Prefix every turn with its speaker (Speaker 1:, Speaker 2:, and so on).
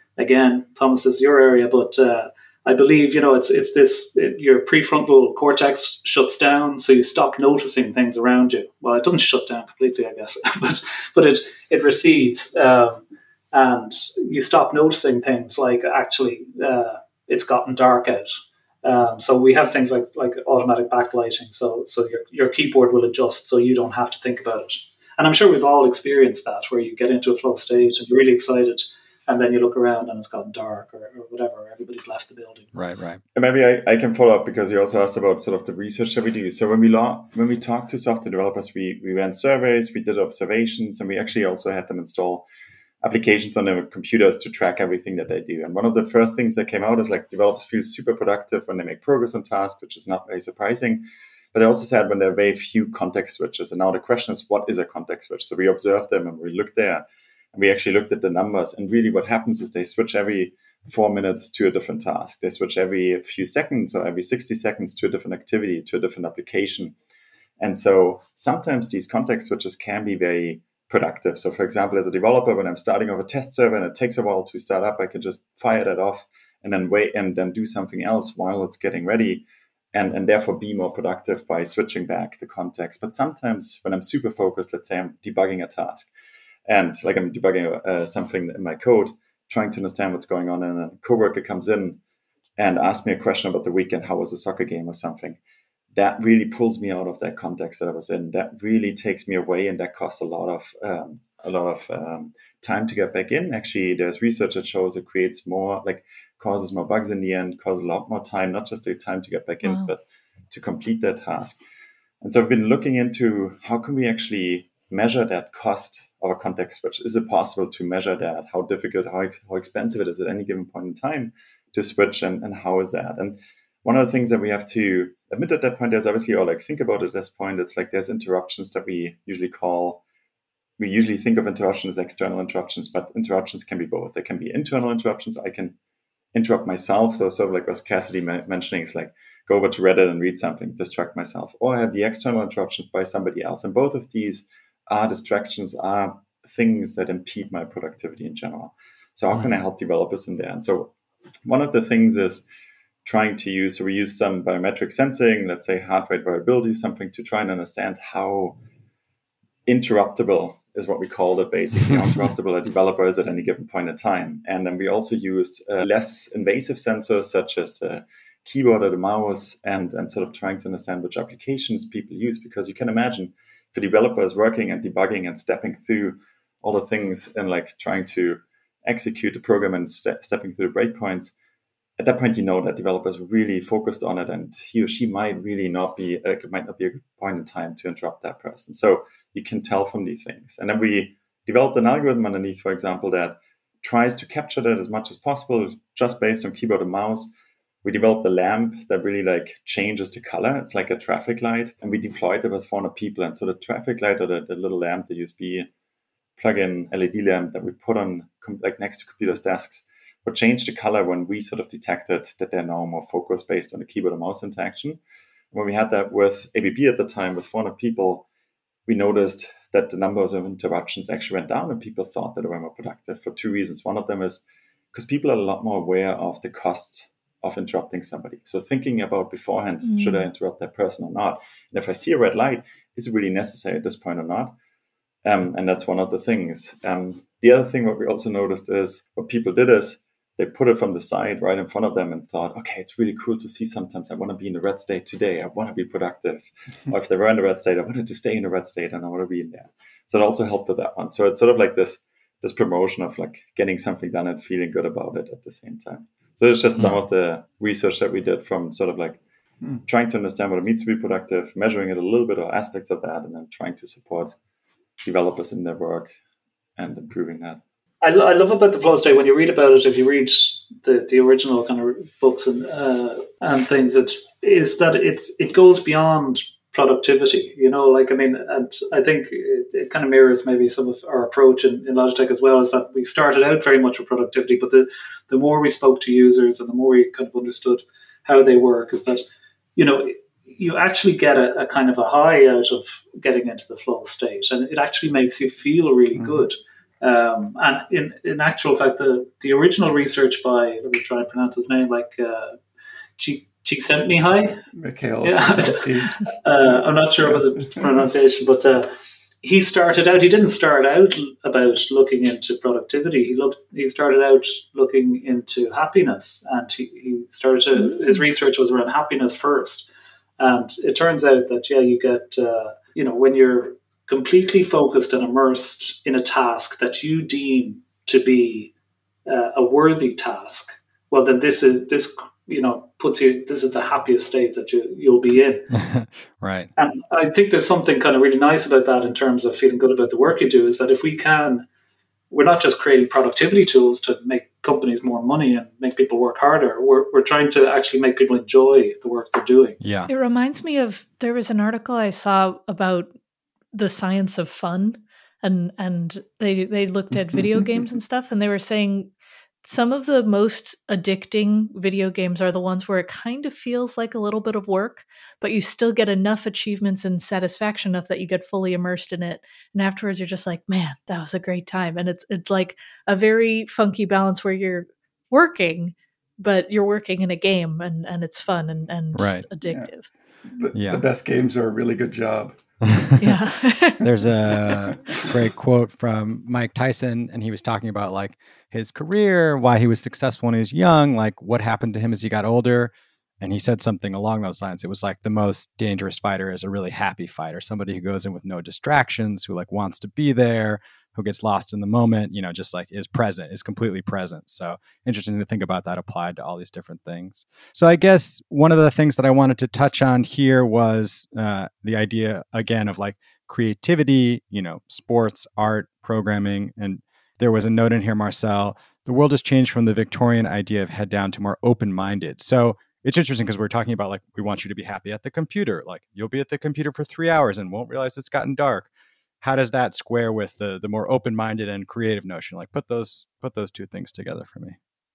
Speaker 1: again, Thomas is your area, but uh, I believe you know it's it's this it, your prefrontal cortex shuts down, so you stop noticing things around you. Well, it doesn't shut down completely, I guess, but but it it recedes. Um, and you stop noticing things like actually uh, it's gotten dark out. Um, so we have things like like automatic backlighting, so so your your keyboard will adjust, so you don't have to think about it. And I'm sure we've all experienced that, where you get into a flow state and you're really excited, and then you look around and it's gotten dark or, or whatever. Everybody's left the building.
Speaker 2: Right, right.
Speaker 3: And maybe I, I can follow up because you also asked about sort of the research that we do. So when we law, when we talk to software developers, we we ran surveys, we did observations, and we actually also had them install applications on their computers to track everything that they do. And one of the first things that came out is like developers feel super productive when they make progress on tasks, which is not very surprising. But I also said when there are very few context switches. And now the question is, what is a context switch? So we observed them and we looked there and we actually looked at the numbers. And really, what happens is they switch every four minutes to a different task. They switch every few seconds or every 60 seconds to a different activity, to a different application. And so sometimes these context switches can be very productive. So, for example, as a developer, when I'm starting off a test server and it takes a while to start up, I can just fire that off and then wait and then do something else while it's getting ready and, and therefore be more productive by switching back the context. But sometimes when I'm super focused, let's say I'm debugging a task, and like I'm debugging uh, something in my code, trying to understand what's going on, and a coworker comes in and asks me a question about the weekend, how was the soccer game or something. That really pulls me out of that context that I was in. That really takes me away, and that costs a lot of um, a lot of um, time to get back in. Actually, there's research that shows it creates more, like causes more bugs in the end, causes a lot more time, not just the time to get back in, wow. but to complete that task. And so I've been looking into how can we actually measure that cost of a context switch? Is it possible to measure that? How difficult, how, how expensive it is at any given point in time to switch, and, and how is that? And one of the things that we have to admit at that point is obviously, or like think about at this point, it's like there's interruptions that we usually call. We usually think of interruptions as external interruptions, but interruptions can be both. They can be internal interruptions. I can interrupt myself. So sort of like what Cassidy mentioning is like go over to Reddit and read something, distract myself, or I have the external interruptions by somebody else. And both of these are distractions, are things that impede my productivity in general. So how can I mm. help developers in there? And so one of the things is trying to use, so we use some biometric sensing, let's say heart rate variability, something to try and understand how interruptible is what we call it basically, how a developer is at any given point in time. And then we also used uh, less invasive sensors such as the keyboard or the mouse and, and sort of trying to understand which applications people use because you can imagine for developers working and debugging and stepping through all the things and like trying to execute the program and st- stepping through the breakpoints at that point you know that developers really focused on it and he or she might really not be uh, it might not be a good point in time to interrupt that person so you can tell from these things and then we developed an algorithm underneath for example that tries to capture that as much as possible just based on keyboard and mouse we developed a lamp that really like changes the color. It's like a traffic light, and we deployed it with 400 people. And so the traffic light or the, the little lamp, the USB plug-in LED lamp that we put on like next to computers' desks, would change the color when we sort of detected that they're now more focused based on the keyboard and mouse interaction. When we had that with ABB at the time with 400 people, we noticed that the numbers of interruptions actually went down, and people thought that they were more productive for two reasons. One of them is because people are a lot more aware of the costs of interrupting somebody. So thinking about beforehand, mm. should I interrupt that person or not? And if I see a red light, is it really necessary at this point or not? Um, and that's one of the things. Um, the other thing what we also noticed is what people did is they put it from the side right in front of them and thought, okay, it's really cool to see sometimes I want to be in the red state today. I want to be productive. or if they were in the red state, I wanted to stay in the red state and I want to be in there. So it also helped with that one. So it's sort of like this this promotion of like getting something done and feeling good about it at the same time. So it's just some mm. of the research that we did from sort of like mm. trying to understand what it means to be productive, measuring it a little bit or aspects of that, and then trying to support developers in their work and improving that.
Speaker 1: I, I love about the flow state when you read about it. If you read the, the original kind of books and uh, and things, it's is that it's it goes beyond productivity. You know, like I mean, and I think it, it, kind of mirrors maybe some of our approach in, in Logitech as well. Is that we started out very much with productivity, but the the more we spoke to users and the more we kind of understood how they work, is that you know you actually get a, a kind of a high out of getting into the flow state, and it actually makes you feel really mm-hmm. good. Um, and in, in actual fact, the, the original research by let me try and pronounce his name like uh, G, Csikszentmihalyi.
Speaker 4: Mihaly.
Speaker 1: Yeah. uh, I'm not sure about the pronunciation, but uh, he started out. He didn't start out about looking into productivity. He looked. He started out looking into happiness, and he, he started to, mm. his research was around happiness first. And it turns out that yeah, you get uh, you know when you're completely focused and immersed in a task that you deem to be uh, a worthy task. Well, then this is this you know puts you this is the happiest state that you you'll be in.
Speaker 2: Right.
Speaker 1: And i think there's something kind of really nice about that in terms of feeling good about the work you do is that if we can we're not just creating productivity tools to make companies more money and make people work harder. We're, we're trying to actually make people enjoy the work they're doing.
Speaker 2: Yeah.
Speaker 5: It reminds me of there was an article i saw about the science of fun and and they they looked at video games and stuff and they were saying some of the most addicting video games are the ones where it kind of feels like a little bit of work, but you still get enough achievements and satisfaction enough that you get fully immersed in it. And afterwards you're just like, man, that was a great time. And it's it's like a very funky balance where you're working, but you're working in a game and, and it's fun and, and
Speaker 2: right.
Speaker 5: addictive.
Speaker 4: Yeah. The, yeah. the best games are a really good job.
Speaker 5: yeah.
Speaker 2: There's a great quote from Mike Tyson, and he was talking about like his career, why he was successful when he was young, like what happened to him as he got older. And he said something along those lines. It was like the most dangerous fighter is a really happy fighter, somebody who goes in with no distractions, who like wants to be there, who gets lost in the moment, you know, just like is present, is completely present. So interesting to think about that applied to all these different things. So I guess one of the things that I wanted to touch on here was uh, the idea again of like creativity, you know, sports, art, programming, and there was a note in here, Marcel. The world has changed from the Victorian idea of head down to more open minded. So it's interesting because we're talking about like, we want you to be happy at the computer. Like, you'll be at the computer for three hours and won't realize it's gotten dark. How does that square with the the more open minded and creative notion? Like, put those put those two things together for me.